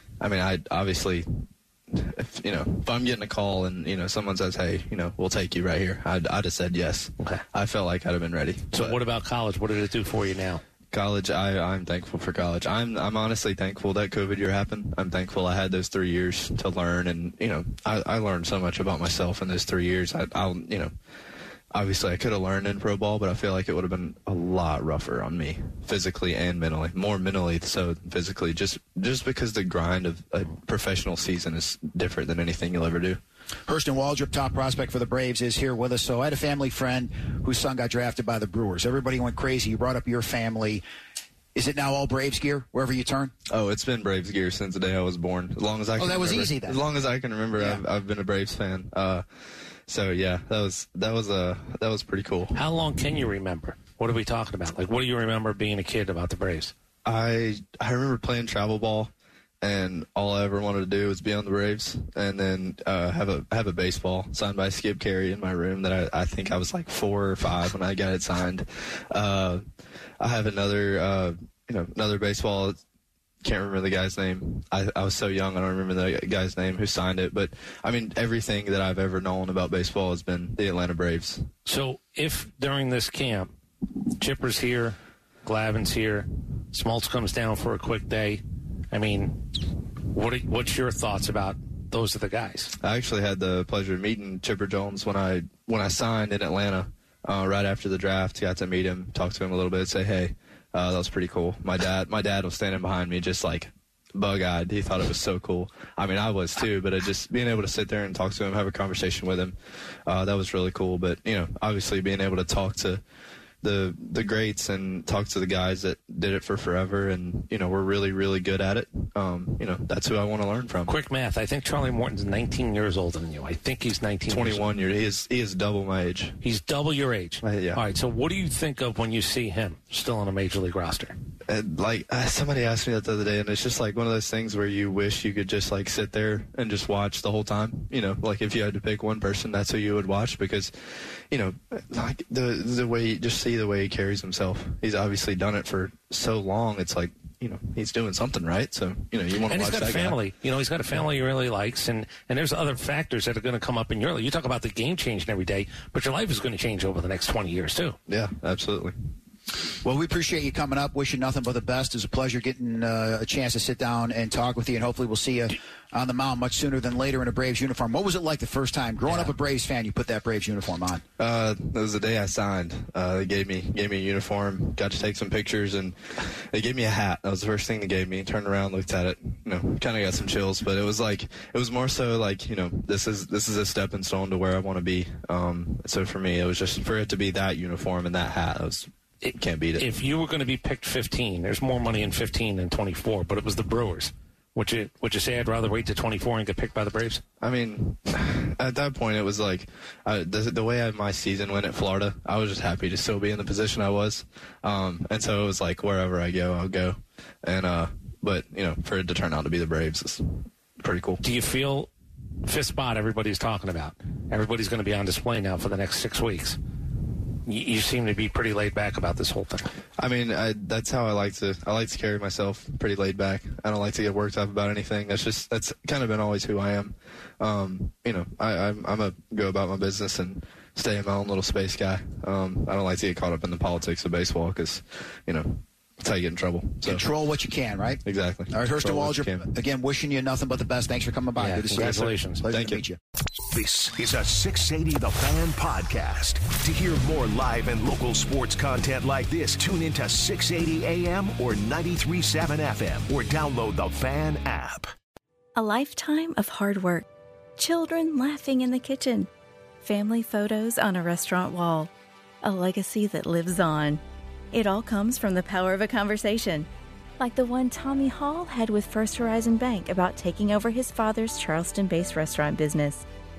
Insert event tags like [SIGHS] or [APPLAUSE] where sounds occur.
I mean, I obviously if you know if I'm getting a call and you know someone says, "Hey, you know, we'll take you right here," I'd I'd have said yes. Okay. I felt like I'd have been ready. So but what about college? What did it do for you now? College, I I'm thankful for college. I'm I'm honestly thankful that COVID year happened. I'm thankful I had those three years to learn, and you know, I I learned so much about myself in those three years. I I'll you know obviously I could have learned in pro ball, but I feel like it would have been a lot rougher on me physically and mentally. More mentally so than physically, just just because the grind of a professional season is different than anything you'll ever do. Hurston Waldrep, top prospect for the Braves, is here with us. So I had a family friend whose son got drafted by the Brewers. Everybody went crazy. You brought up your family. Is it now all Braves gear wherever you turn? Oh, it's been Braves gear since the day I was born. As long as I oh, can. Oh, that was remember. easy then. As long as I can remember, yeah. I've, I've, been a Braves fan. Uh, so yeah, that was that was a uh, that was pretty cool. How long can you remember? What are we talking about? Like, what do you remember being a kid about the Braves? I I remember playing travel ball, and all I ever wanted to do was be on the Braves, and then uh, have a have a baseball signed by Skip Caray in my room. That I, I think I was like four or five when I got it signed. Uh, I have another uh, you know another baseball can't remember the guy's name. I, I was so young, I don't remember the guy's name who signed it. But I mean, everything that I've ever known about baseball has been the Atlanta Braves. So, if during this camp, Chipper's here, Glavine's here, Smoltz comes down for a quick day, I mean, what what's your thoughts about those are the guys? I actually had the pleasure of meeting Chipper Jones when I when I signed in Atlanta. Uh, right after the draft, got to meet him, talk to him a little bit, say, "Hey, uh, that was pretty cool. My dad, my dad was standing behind me, just like bug-eyed. He thought it was so cool. I mean, I was too, but just being able to sit there and talk to him, have a conversation with him, uh, that was really cool. But you know, obviously being able to talk to the the greats and talk to the guys that did it for forever. And you know we're really really good at it. Um, you know that's who i want to learn from. Quick math. I think charlie morton's 19 years older than you. I think he's 19 21 years, he is he is double my age. He's double your age. Uh, yeah. All right. So what do you think of when you see him still on a major league roster and like uh, somebody asked me that the other day and it's just like one of those things where you wish you could just like sit there and just watch the whole time you know like if you had to pick one person that's who you would watch because you know like the the way just see the way he carries himself. He's obviously done it for so long. It's like you know he's doing something right. So you know you want to. And he's got a family. Guy. You know he's got a family he really likes, and and there's other factors that are going to come up in your life. You talk about the game changing every day, but your life is going to change over the next twenty years too. Yeah, absolutely. Well, we appreciate you coming up. Wishing nothing but the best. It's a pleasure getting uh, a chance to sit down and talk with you, and hopefully we'll see you on the mound much sooner than later in a Braves uniform. What was it like the first time growing up a Braves fan? You put that Braves uniform on. Uh, that was the day I signed. Uh, they gave me gave me a uniform. Got to take some pictures, and they gave me a hat. That was the first thing they gave me. Turned around, looked at it. You know, kind of got some chills, but it was like it was more so like you know this is this is a stepping stone to where I want to be. Um, so for me, it was just for it to be that uniform and that hat. It was it can't beat it. If you were going to be picked 15, there's more money in 15 than 24, but it was the Brewers. Would you would you say I'd rather wait to 24 and get picked by the Braves? I mean, [SIGHS] at that point, it was like uh, the, the way I, my season went at Florida. I was just happy to still be in the position I was, um, and so it was like wherever I go, I'll go. And uh, but you know, for it to turn out to be the Braves is pretty cool. Do you feel fifth spot? Everybody's talking about. Everybody's going to be on display now for the next six weeks you, you, seem to be pretty laid back about this whole thing. I mean, I, that's how I like to. I like to carry myself pretty laid back. I don't like to get worked up about anything. That's just that's kind of been always who I am. Um, you know, I, I'm, I'm a go about my business and stay in my own little space guy. Um, I don't like to get caught up in the politics of baseball because, you know, that's how you get in trouble. So. Control what you can, right? Exactly. All right, Hurston Waldrep, again, wishing you nothing but the best. Thanks for coming by. Yeah, Good to congratulations. see you. Thank to you. meet you. This is a 680 The Fan podcast. To hear more live and local sports content like this, tune into 680 AM or 93.7 FM or download the Fan app. A lifetime of hard work, children laughing in the kitchen, family photos on a restaurant wall, a legacy that lives on. It all comes from the power of a conversation, like the one Tommy Hall had with First Horizon Bank about taking over his father's Charleston based restaurant business.